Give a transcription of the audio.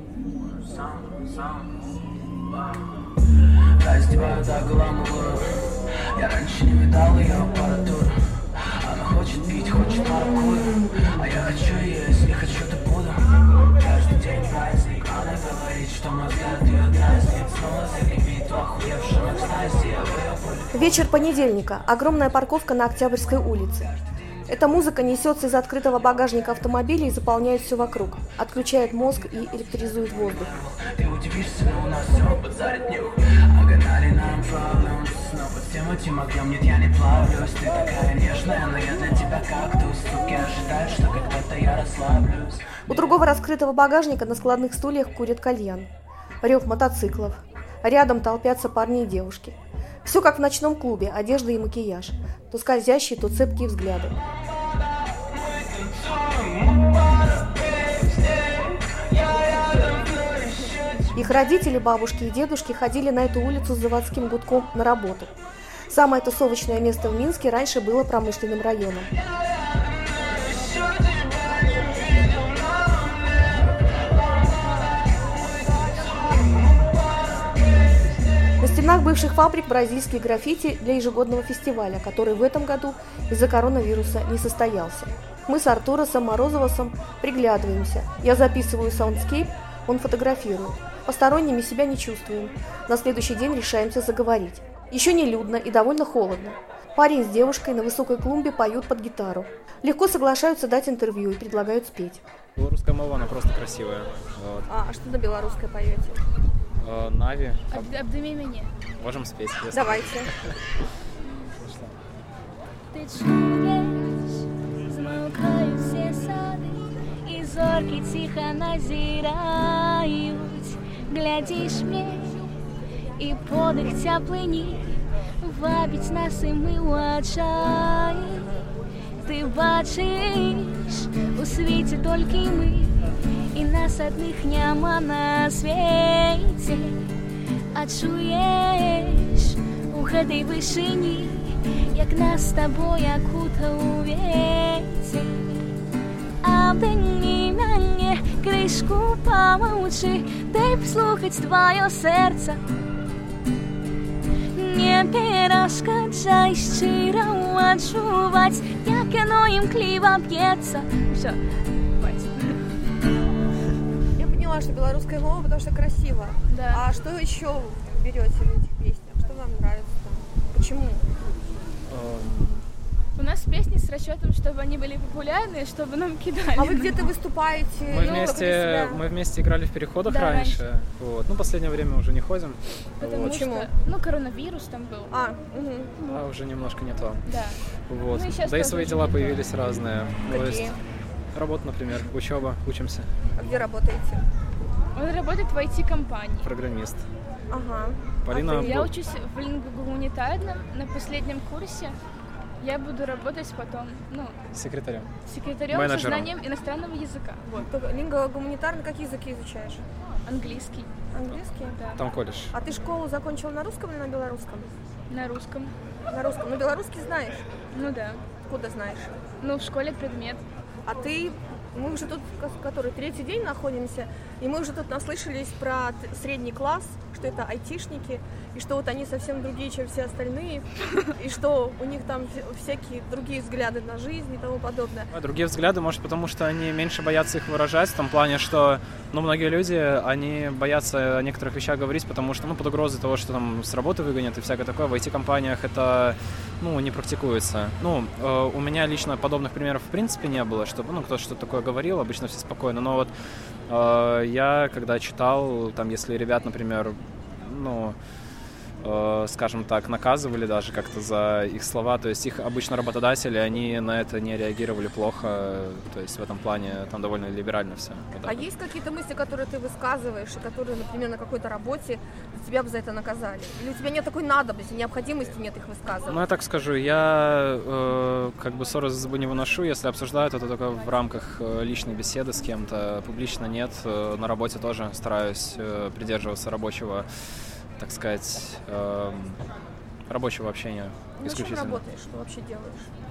Раздеваю до гламура Я раньше не видал ее аппаратуру Она хочет пить, хочет маркур А я хочу ее, если хочу, то буду Каждый день праздник Она говорит, что мозга от ее дразнит Снова закипит в охуевшем экстазе Я в ее поле Вечер понедельника. Огромная парковка на Октябрьской улице. Эта музыка несется из открытого багажника автомобиля и заполняет все вокруг. Отключает мозг и электризует воздух. Ты удивишься, но у нас все под зарядню Огонали А нам problems Снова тема тем огнем, нет, я не плавлюсь Ты такая нежная, но я для тебя кактус Суки ожидают, что когда-то я расслаблюсь У другого раскрытого багажника на складных стульях курит кальян. Рев мотоциклов. Рядом толпятся парни и девушки. Все как в ночном клубе, одежда и макияж. То скользящие, то цепкие взгляды. Их родители, бабушки и дедушки ходили на эту улицу с заводским гудком на работу. Самое тусовочное место в Минске раньше было промышленным районом. На стенах бывших фабрик бразильские граффити для ежегодного фестиваля, который в этом году из-за коронавируса не состоялся. Мы с Артуросом Морозовосом приглядываемся. Я записываю саундскейп, он фотографирует. Посторонними себя не чувствуем. На следующий день решаемся заговорить. Еще не людно и довольно холодно. Парень с девушкой на высокой клумбе поют под гитару. Легко соглашаются дать интервью и предлагают спеть. Белорусская мова, она просто красивая. Вот. А, что на белорусской поете? Э, Нави, Аб- Обдыми меня. можем спеть, если Давайте. слышно. Ты чуєш, змовкають всі сади, і зорки тихо назирають. Глядишь мне, і подих тяплині вабить нас і ми у очаї. Ти бачиш, у світі тільки ми, і нас одних няма на світі. А чуєш у гэтай вышыні, як нас з табой акутаў вецер. Абдыні мяне крышку памаўчы, дай слухаць тваё сэрца. Не перашкаджай шчыра адчуваць, як яно імкліва б'ецца. Всё, хватит. Я поняла, что белорусская мова, потому что красиво. Да. А что еще вы берете в этих песнях? Что вам нравится там? Почему? Эм, У нас песни с расчетом, чтобы они были популярны, чтобы нам кидали. А вы где-то выступаете? Мы ну, вместе, э, вокруг себя? мы вместе играли в переходах Да, раньше. Вот. Ну, последнее время уже не ходим. Потому вот. Почему? что, ну, коронавирус там был. А, мгм. Да, уже немножко не то. Да. Вот. Ну, и сейчас да и тоже свои уже дела не то. появились разные. Ну, То Какие? есть работа, например, учеба, учимся, А где работаете? Он работает в IT-компании. программист. Ага. Полина, ты? Я бу- учусь в лингвогуманитарном на последнем курсе. Я буду работать потом, ну, секретарем. секретарем со Менеджером. знанием иностранного языка. Вот, Ты лингвогуманитарно какие языки изучаешь? английский, Английский? да, Там колледж. А ты школу закончил на русском или на белорусском? на русском. На русском. Ну, белорусский знаешь. Ну да. Откуда знаешь? Ну, в школе предмет. А ты... Мы уже тут, ко- который третий день находимся, и мы уже тут наслышались про т- средний класс, что это айтишники, и что вот они совсем другие, чем все остальные, и что у них там вся- всякие другие взгляды на жизнь и тому подобное. А Другие взгляды, может, потому что они меньше боятся их выражать, в том плане, что, ну, многие люди, они боятся о некоторых вещах говорить, потому что, ну, под угрозой того, что там с работы выгонят и всякое такое, в IT-компаниях это, ну, не практикуется. Ну, э, у меня лично подобных примеров в принципе не было, чтобы, ну, кто что-то такое говорил, обычно все спокойно, но вот э, я, когда читал, там, если ребят, например, ну, э, скажем так, наказывали даже как-то за их слова. То есть их обычно работодатели, они на это не реагировали плохо. То есть в этом плане там довольно либерально все. А есть какие-то мысли, которые ты высказываешь, и которые, например, на какой-то работе тебя бы за это наказали? Или у тебя нет такой надобности, необходимости нет их Ну, высказывать? я так скажу, я э, как бы ссоры за зубы не выношу, если обсуждаю, то это только в рамках э, личной беседы с кем-то, публично нет, Э, на работе тоже стараюсь э, придерживаться рабочего, так сказать, эм, рабочего общения Ну, чем исключительно. работаешь, что вообще делаешь?